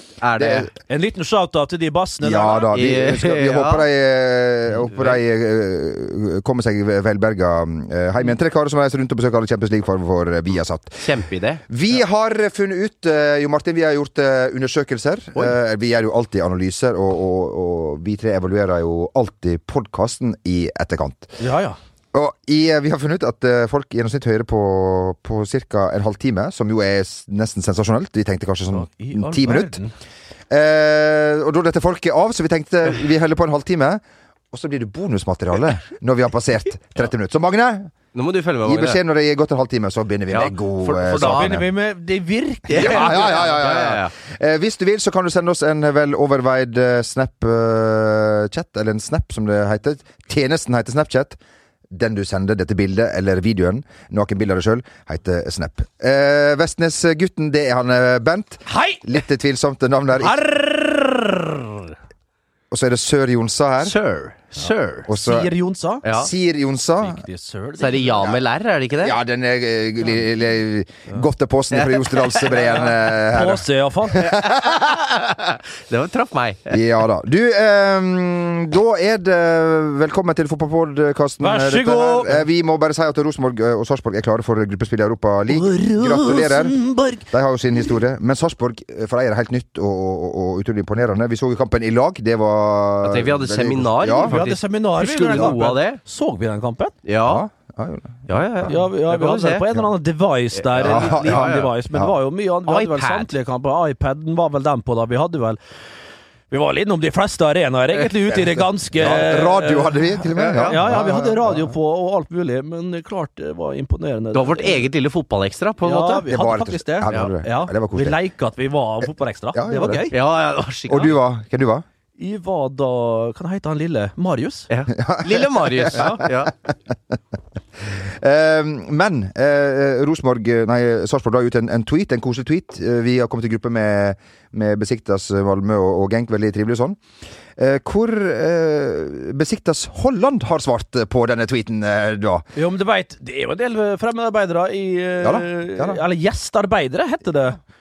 Er det Det- En liten shout-out til de bassene Ja der. da, vi, I- vi skal, vi ja. håper de, eh, håper de eh, kommer seg velberga eh, hjem igjen. Tre karer som reiser rundt og besøker alle Champions League for, for eh, Viasat. kjempeidé? Vi har funnet ut, eh, Jo Martin, vi har gjort eh, undersøkelser. Eh, vi gjør jo alltid analyser, og, og, og vi tre evaluerer jo alltid podkasten i etterkant. Ja, ja. Og i, vi har funnet ut at eh, folk i gjennomsnitt hører på, på ca. en halvtime, som jo er s- nesten sensasjonelt. Vi tenkte kanskje sånn I all ti minutter. verden. Eh, og da dette folket er av, så vi tenkte vi holder på en halvtime. Og så blir det bonusmateriale når vi har passert 30 minutter. Så Magne, Nå må du følge med. gi Magne. beskjed når det er gått en halvtime, så begynner vi Ja, med god for- for eh, Da da sak. begynner vi med de virkelige. Ja, ja, ja, ja, ja, Ja, ja. Eh, hvis du vil, så kan du sende oss en vel overveid eh, Snap-chat, eller en Snap som det heter. Tjenesten heter Snapchat. Den du sender dette bildet, eller videoen, noen bilder av deg sjøl, heter Snap. Eh, Vestnes-gutten, det er han eh, Bent. Hei! Litt tvilsomt navn der. Arr! Og så er det Sør Jonsa her. Sir. Sir. Og så Sier Jonsa. Ja. Sier Jonsa. Riktig søl. Så er det ja med lær, er det ikke det? Ja, den er eh, li- li- godt til posen fra Jostedalsbreen eh, her. Påse, iallfall. Det var- traff meg. Ja da. Du, ehm, da er det velkommen til fotballpodkasten. Vær så dette her. god. Eh, Vi må bare si at Rosenborg eh, og Sarpsborg er klare for gruppespill i Europa League. Gratulerer. Rosenborg. De har jo sin historie. Men Sarpsborg eh, for de er det helt nytt og, og, og utrolig imponerende. Vi så jo kampen i lag. Det var Jeg tenker vi hadde veldig- seminar. Ja. Vi hadde seminar. Husker du noe av det? Så vi den kampen? Ja. Ja, jo da. Ja, ja, ja. Ja, vi- ja Det vi kan hadde det se. på en eller annen device der. Ja, en liten ja, liten ja. device, men det var jo mye annet. Vi hadde vel iPad. samtlige kamper. iPaden var vel den på da. Vi hadde vel Vi var vel innom de fleste arenaer, egentlig, ute i det ganske ja, radio hadde vi, til og med. Ja, ja, vi hadde radio på og alt mulig, men klart det var imponerende. Det var vårt eget lille fotballekstra, på en ja, måte. vi Det hadde var rett og faktisk det. slett- Ja, vi hadde det. Ja, Ja, det var vi koselig. leika at vi var fotballekstra. Ja, vi det var gjorde gøy. det. Ja, ja, det var skikkelig. Og du var? Hvem du var? Jeg var da Hva heter han lille? Marius? Ja. Lille Marius. Ja, ja. Eh, men eh, Rosenborg eh, Nei, Sarpsborg la ut en, en tweet, en koselig tweet. Eh, vi har kommet i gruppe med, med Besiktas eh, Malmö og, og Genk. Veldig trivelig og sånn. Eh, hvor eh, Besiktas Holland har svart eh, på denne tweeten, eh, da. Jo, men du vet, det er jo en del eh, fremmedarbeidere i eh, Ja da, ja da. Eller gjestarbeidere, heter det